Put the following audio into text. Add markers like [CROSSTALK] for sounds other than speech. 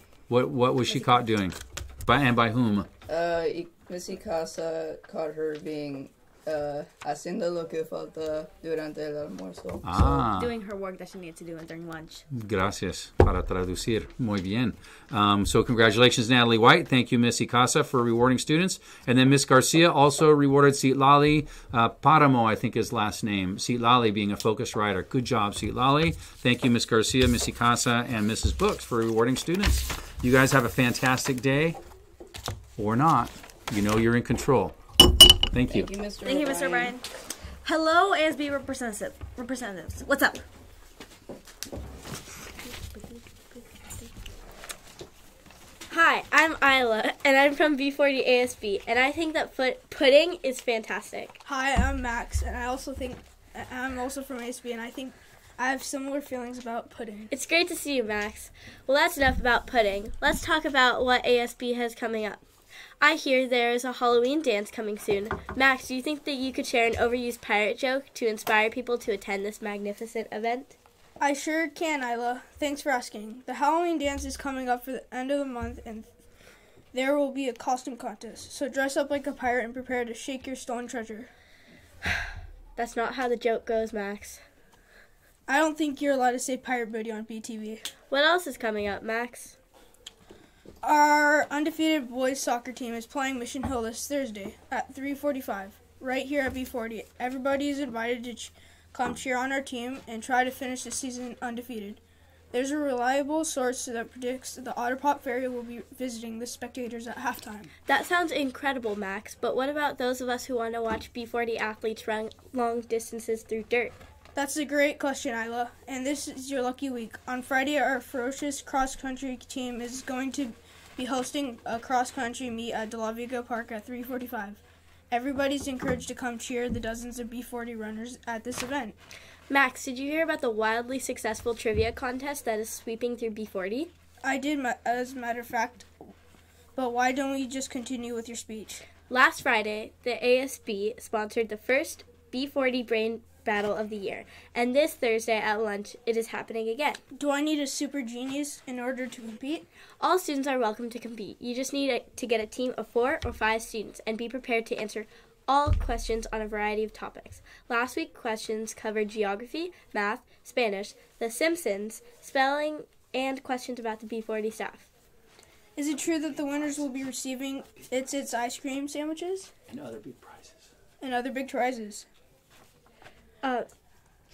What What was she caught doing? By and by whom? Uh, y- Missy Casa caught her being uh, haciendo lo que falta durante el almuerzo. Ah. Doing her work that she needs to do during lunch. Gracias para traducir. Muy bien. Um, so congratulations, Natalie White. Thank you, Miss Icasa, for rewarding students. And then Miss Garcia also rewarded Lali uh, Paramo, I think his last name. Lali being a focus writer. Good job, Lali. Thank you, Miss Garcia, Miss Icasa, and Mrs. Books for rewarding students. You guys have a fantastic day. Or not. You know you're in control. Thank you. Thank you, Mr. Thank you, Mr. O'Brien. Hello, ASB representative. Representatives. What's up? Hi, I'm Isla, and I'm from B40 ASB, and I think that foot pudding is fantastic. Hi, I'm Max, and I also think I'm also from ASB, and I think I have similar feelings about pudding. It's great to see you, Max. Well, that's enough about pudding. Let's talk about what ASB has coming up. I hear there is a Halloween dance coming soon. Max, do you think that you could share an overused pirate joke to inspire people to attend this magnificent event? I sure can, Isla. Thanks for asking. The Halloween dance is coming up for the end of the month, and there will be a costume contest. So dress up like a pirate and prepare to shake your stolen treasure. [SIGHS] That's not how the joke goes, Max. I don't think you're allowed to say pirate booty on BTV. What else is coming up, Max? Our undefeated boys soccer team is playing Mission Hill this Thursday at 3:45, right here at B40. Everybody is invited to ch- come cheer on our team and try to finish the season undefeated. There's a reliable source that predicts the Otter Pop Ferry will be visiting the spectators at halftime. That sounds incredible, Max, but what about those of us who want to watch B40 athletes run long distances through dirt? That's a great question, Isla. And this is your lucky week. On Friday, our ferocious cross country team is going to be hosting a cross country meet at DeLaveaga Park at 3:45. Everybody's encouraged to come cheer the dozens of B40 runners at this event. Max, did you hear about the wildly successful trivia contest that is sweeping through B40? I did, as a matter of fact. But why don't we just continue with your speech? Last Friday, the ASB sponsored the first B40 Brain Battle of the year, and this Thursday at lunch, it is happening again. Do I need a super genius in order to compete? All students are welcome to compete. You just need a, to get a team of four or five students and be prepared to answer all questions on a variety of topics. Last week, questions covered geography, math, Spanish, The Simpsons, spelling, and questions about the B40 staff. Is it true that the winners will be receiving It's It's ice cream sandwiches And other big prizes. and other big prizes? Uh,